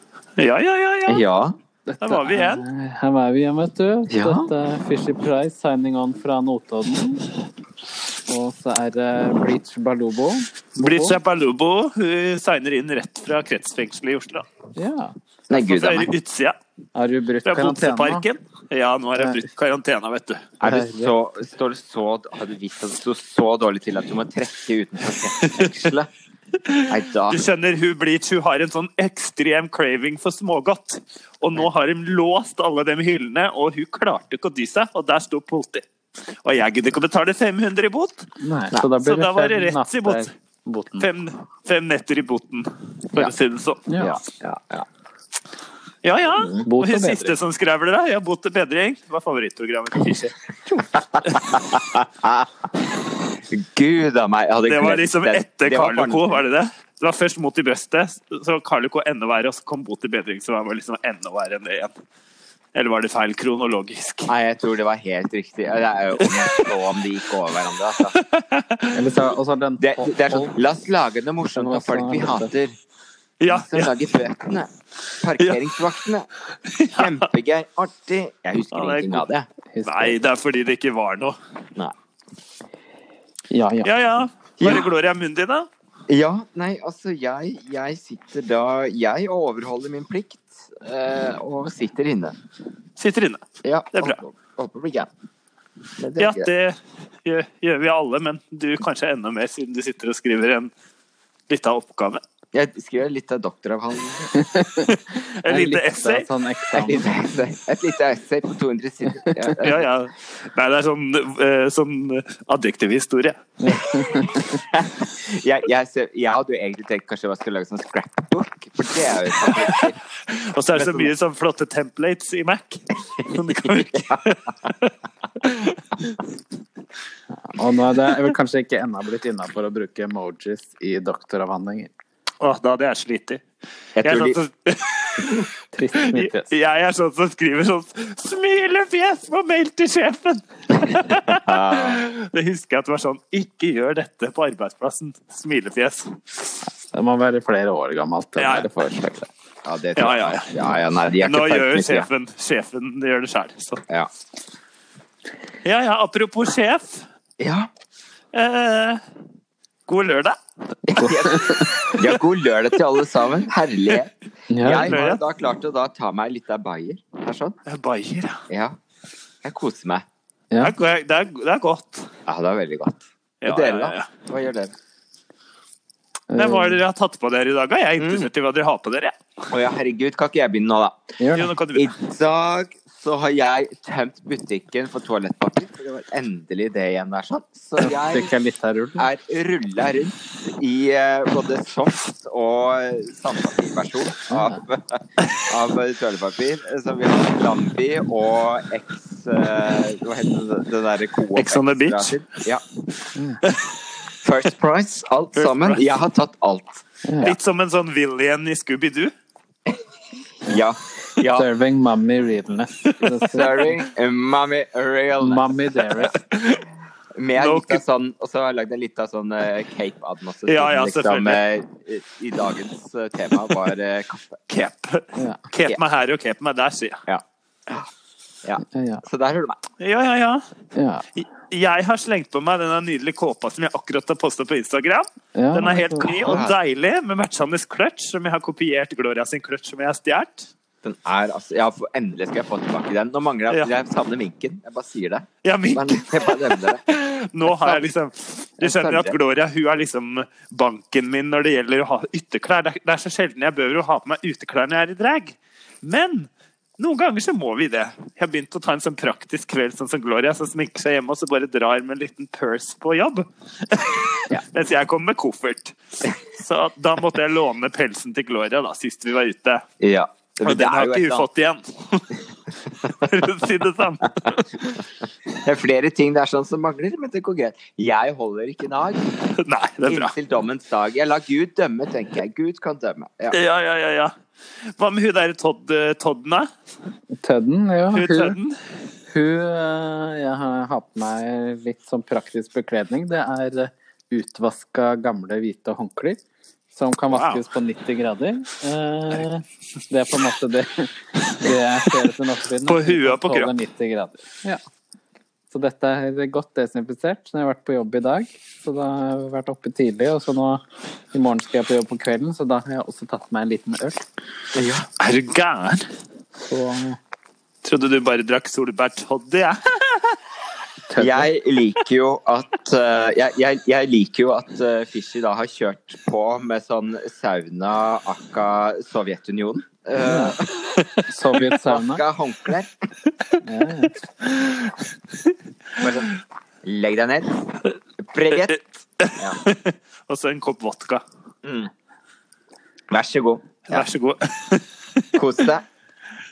Ja, ja, ja. ja. Ja. Der var vi igjen. Eh, Her var vi igjen, vet du. Ja. Dette er Fisher Price signing on fra Notodden. Og så er det Bleach Balobo. Britja Balubo hun signer eh, inn rett fra kretsfengselet i Oslo. Ja. Nei, gud Fra a meg. utsida. Har du brutt Fra karantena? Botseparken. Ja, nå har jeg brutt karantena, vet du. Er du så, står det så, har du visst at det står så dårlig til at du må trekke utenfor kjeftvekselet? Nei, da. Du skjønner, hun Bleach hun har en sånn ekstrem craving for smågodt. Og nå har hun låst alle de hyllene, og hun klarte ikke å dy seg. Og der sto politiet. Og jeg gidder ikke å betale 500 i bot. Nei, så da Så blir det da var det fem rett i natter. bot. Fem, fem netter i boten, for Ja. å si det sånn. Ja, Ja. ja, ja. Ja, ja. Bot og hun og bedring. siste som skravler, da? Ja, Bot og bedring. Det var favorittprogrammet til Fischer. Gud a meg. Jeg hadde Det var glemt liksom den. etter Det var Karl Co, barne- var det det? Det var først Mot i brøstet, så Karl Co enda verre, og så kom Bot i bedring, så det var liksom enda verre enn det igjen. Eller var det feil kronologisk? Nei, jeg tror det var helt riktig. Det er jo om, og om de gikk over hverandre, altså. Eller så, og så er den Det, det er sånn La oss lage noe morsomt av folk vi hater. Ja, som ja, lager bøkene. Parkeringsvaktene. Kjempegøy. Artig. Jeg Ja, husker det er ingenting av det. Nei, det er fordi det ikke var noe. Nei. Ja, ja. Ja ja. Bare Ja. Gloria Mundi, da? Ja, nei, altså jeg, jeg sitter da Jeg overholder min plikt eh, og sitter inne. Sitter inne. Ja, Det er bra. Håper, håper det blir gærent. Men det er Ja, greit. det gjør, gjør vi alle, men du kanskje enda mer, siden du sitter og skriver en lita oppgave. Jeg skriver litt av doktoravhandlingen. En Jeg lite likte essay. Sånn Et eksamen. lite essay- et lite essay på 200 sider. Ja, Ja, ja. Nei, det er sånn, eh, sånn adjektivhistorie. Jeg, jeg, ser- jeg hadde jo egentlig tenkt kanskje jeg skulle lage sånn scrapbook, for det er jo sånn Og så er det så mye sånn flotte templates i Mac. Som du kan bruke. Og nå er det jeg vil kanskje ikke ennå blitt innafor å bruke emojis i doktoravhandlinger. Åh, da hadde jeg slitt i. Jeg Jeg er, tror sånn de, som, Trist smittefjes. jeg er sånn som skriver sånn 'smilefjes' på mail til sjefen! Det husker jeg at det var sånn 'ikke gjør dette på arbeidsplassen'. Smilefjes. Det må være flere år gammelt. Det Ja. ja. forslaget. ja, det Ja, tror ja, jeg. ja. Ja, ja, nei, de er Nå ikke gjør parkeringsvakter. sjefen Sjefen gjør det sjæl. Så Ja. ja ja, apropos sjef. Ja. Eh, god lørdag. ja, god lørdag til alle sammen. Herlighet. Jeg Ja. har da klart å da ta meg litt av bayer. Det er sånn. Det er Bayer, ja. Ja. Jeg koser meg. Det Ja. er, go- det er, det er godt. Ja, det er veldig godt. Og Ja, dere, ja, ja. da? Hva gjør dere? Eh, Men Eh. hva er det dere har tatt på dere i dag? da? Jeg er Mm. interessert i hva dere har på dere. Å ja, herregud, kan ikke jeg begynne nå, da? Gjør Jo, det. nå kan du I begynne. dag så har jeg tømt butikken for toalettpapir. for Det var endelig det igjen der, sånn. Så jeg Trykker litt av rullen. er rulla rundt i eh, både soft og sandpapirversjon av, av toalettpapir. Så vi har Lambi og X eh, Hva heter det, det derre Coop Ex on the Extra beach? til? Ja. First Price, alt First sammen. Price. Jeg har tatt alt. Ja. Litt som en sånn William i Scooby-Doo. Ja. ja. Serving mummy realness. Sorry, mommy real. Mummy dearest. Med No litt av sånn, og så har jeg lagd en litt av sånn eh, Cape Adden også. Ja, ja, liksom, eh, I dagens eh, tema var eh, kaffe. Cape. Ja. Cape meg her og cape meg der, sier jeg. Ja. ja. Ja. Så der hører du meg. Ja, ja, ja. Ja. Jeg- Jeg har slengt på meg denne nydelige kåpa som jeg akkurat har posta på Instagram. Ja. Den er helt ny og Ja. deilig, med matchende clutch, som jeg har kopiert Gloria sin clutch, som jeg har stjålet. Den er altså ja, for, Endelig skal jeg få tilbake den. Nå mangler jeg Ja. Jeg savner minken. Jeg bare sier det. Ja, min Men jeg bare nevner det. Nå har jeg liksom Du Jeg skjønner at savner- Gloria hun er liksom banken min når det gjelder å ha ytterklær. Det er- det er så sjelden jeg behøver å ha på meg uteklær når jeg er i drag. Men noen ganger så må vi det. Jeg har begynt å ta en sånn praktisk kveld sånn som Gloria, som sminker seg hjemme og så bare drar med en liten purse på jobb. Mens jeg kommer med koffert. Så da måtte jeg låne pelsen til Gloria da, sist vi var ute. Ja. Og Men det den er har jo ikke et hun fått igjen. For å si det sånn. annet- Det er flere ting det er sånn som mangler, men det går greit. Jeg holder ikke nag Nei, det er bra. inntil dommens dag. Jeg lar Gud dømme, tenker jeg. Gud kan dømme. Ja. Ja, ja, ja. ja. Hva med hun derre eh, Todd, Todden, da? Tødden, ja. Hun Hun, Tødden? Hun eh, jeg har har på meg litt sånn praktisk bekledning. Det er eh, utvaska gamle hvite håndklær. Som kan Wow. vaskes på 90 grader. Eh, Det er på en måte det, det jeg ser etter nattbilen. På huet og på kropp. 90 grader. Ja. Så dette er godt desinfisert. Så jeg har vært på jobb i dag. Så da har jeg vært oppe tidlig. Og så nå i morgen skal jeg på jobb på kvelden, så da har jeg også tatt meg en liten øl. Er du gæren? Så Trodde du bare drakk solbærtoddy, jeg. Ja. Jeg liker jo at eh, jeg, jeg, jeg liker jo at eh, Fishy da har kjørt på med sånn sauna akka Sovjetunionen. Uh, Mm, Sovjetsauna. akka håndklær. Ja, ja. Bare sånn Legg deg ned. Privet. Ja. Og så en kopp vodka. Mm. Vær så god. Vær så god. Kos deg.